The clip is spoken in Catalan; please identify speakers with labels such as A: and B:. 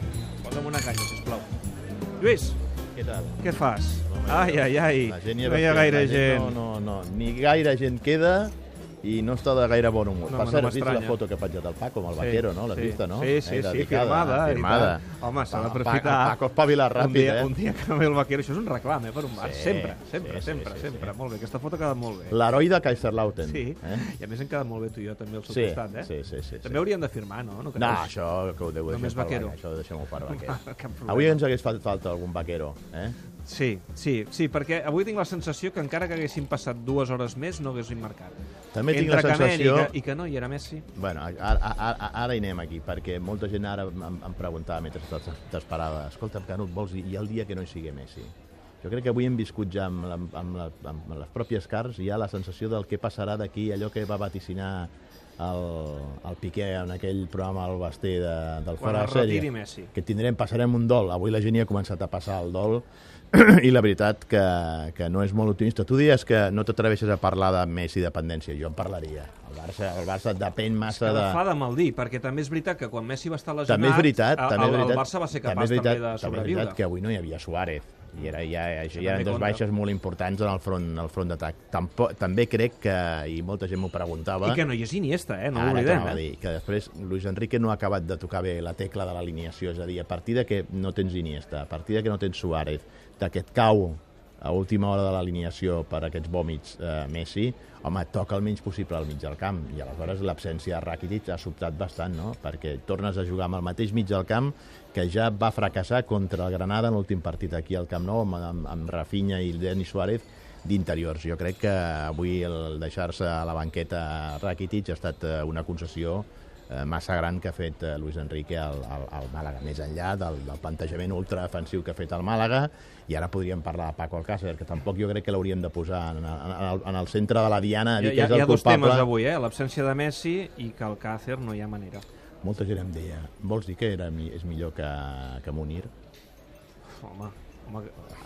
A: Posa'm una canya, sisplau. Lluís,
B: Què tal?
A: què fas?
B: No, no,
A: Ai, ai, ai.
B: La gent ja
A: No
B: va
A: hi ha
B: fer-
A: gaire
B: la
A: gent.
B: No, no, no. Ni gaire gent queda i no està de gaire bon humor.
A: No,
B: per
A: no
B: cert, has vist la
A: m'estranya.
B: foto que ha penjat el Paco amb el vaquero, no? L'has
A: sí,
B: vista, no?
A: Sí, sí, sí,
B: Eh, dedicada,
A: firmada. i
B: firmada.
A: tant. Home, s'ha
B: Pa-
A: d'aprofitar.
B: El Paco espavila
A: un
B: ràpid,
A: dia,
B: eh?
A: un dia que ve el vaquero, això és un reclam, eh, per un bar.
B: Sí,
A: sempre, sempre, sempre,
B: sí, sí, sí,
A: sempre.
B: sí.
A: Molt bé, aquesta foto ha quedat molt bé.
B: L'heroi de Kaiserlauten.
A: Sí,
B: Eh?
A: i a més hem quedat molt bé tu i jo també al seu
B: Sí,
A: costat, eh?
B: sí, sí, sí, sí.
A: També hauríem de firmar, no? No,
B: No,
A: creus?
B: això que ho deu
A: Només
B: deixar per
A: vaquero.
B: vaquero. Això deixem-ho per vaquero.
A: Cap problema.
B: Avui ens hagués fet falta algun vaquero, eh?
A: Sí, sí, sí, perquè avui tinc la sensació que encara que haguéssim passat dues hores més no haguéssim marcat.
B: També tinc
A: Entre
B: la sensació-
A: Camell i que, i que no, hi era Messi.
B: Bueno, ara, ara, ara hi anem aquí, perquè molta gent ara em, em preguntava mentre t'es- t'esperava escolta, Canut, vols dir, i el dia que no hi sigui Messi? Jo crec que avui hem viscut ja amb, la, amb, la, amb les pròpies cars ja la sensació del què passarà d'aquí, allò que va vaticinar el, el Piqué en aquell programa al Basté de, del
A: Quan
B: Fora
A: es
B: de Sèrie.
A: retiri Messi.
B: Que tindrem, passarem un dol. Avui la gent ja ha començat a passar el dol i la veritat que, que no és molt optimista. Tu dies que no t'atreveixes a parlar de Messi dependència. Jo en parlaria. El Barça, el Barça depèn
A: Que
B: massa
A: de...
B: de...
A: fa de mal dir, perquè també és veritat que quan Messi va estar lesionat...
B: També és veritat.
A: el,
B: també és
A: el-
B: veritat,
A: El Barça va ser
B: també,
A: capaç
B: és veritat,
A: també de
B: també és
A: sobreviure.
B: veritat que avui no hi havia Suárez i era, ja, ja,
A: Això
B: ja eren
A: també
B: dues
A: compta.
B: baixes molt importants en el front, en el front d'atac. Tampoc- També crec que, i molta gent m'ho preguntava,
A: I que no hi és Iniesta, eh? No
B: Ara
A: l'oblidem,
B: t'anava a
A: eh?
B: dir que després Luis Enrique no ha acabat de tocar bé la tecla de l'alineació, és a dir, a partir de que no tens Iniesta, a partir de que no tens Suárez, de que et cau a última hora de l'alineació per aquests vòmits eh, Messi, home, toca el menys possible al mig del camp, i aleshores l'absència de Rakitic ha sobtat bastant, no? Perquè tornes a jugar amb el mateix mig del camp que ja va fracassar contra el Granada en l'últim partit aquí al Camp Nou, amb, amb, amb Rafinha i Denis Suárez, d'interiors. Jo crec que avui el deixar-se a la banqueta Rakitic ha estat eh, una concessió eh, massa gran que ha fet eh, Luis Enrique al, al, al Màlaga, més enllà del, del plantejament ultraofensiu que ha fet el Màlaga, i ara podríem parlar de Paco Alcácer, que tampoc jo crec que l'hauríem de posar en, en, en, el, en el centre de la diana,
A: Hi,
B: dir
A: ha- hi
B: que és el
A: ha dos
B: culpable.
A: temes avui, eh? L'absència de Messi i que el Càcer no hi ha manera.
B: Molta gent em deia, vols dir que era, mi- és millor que, que Munir?
A: Home, home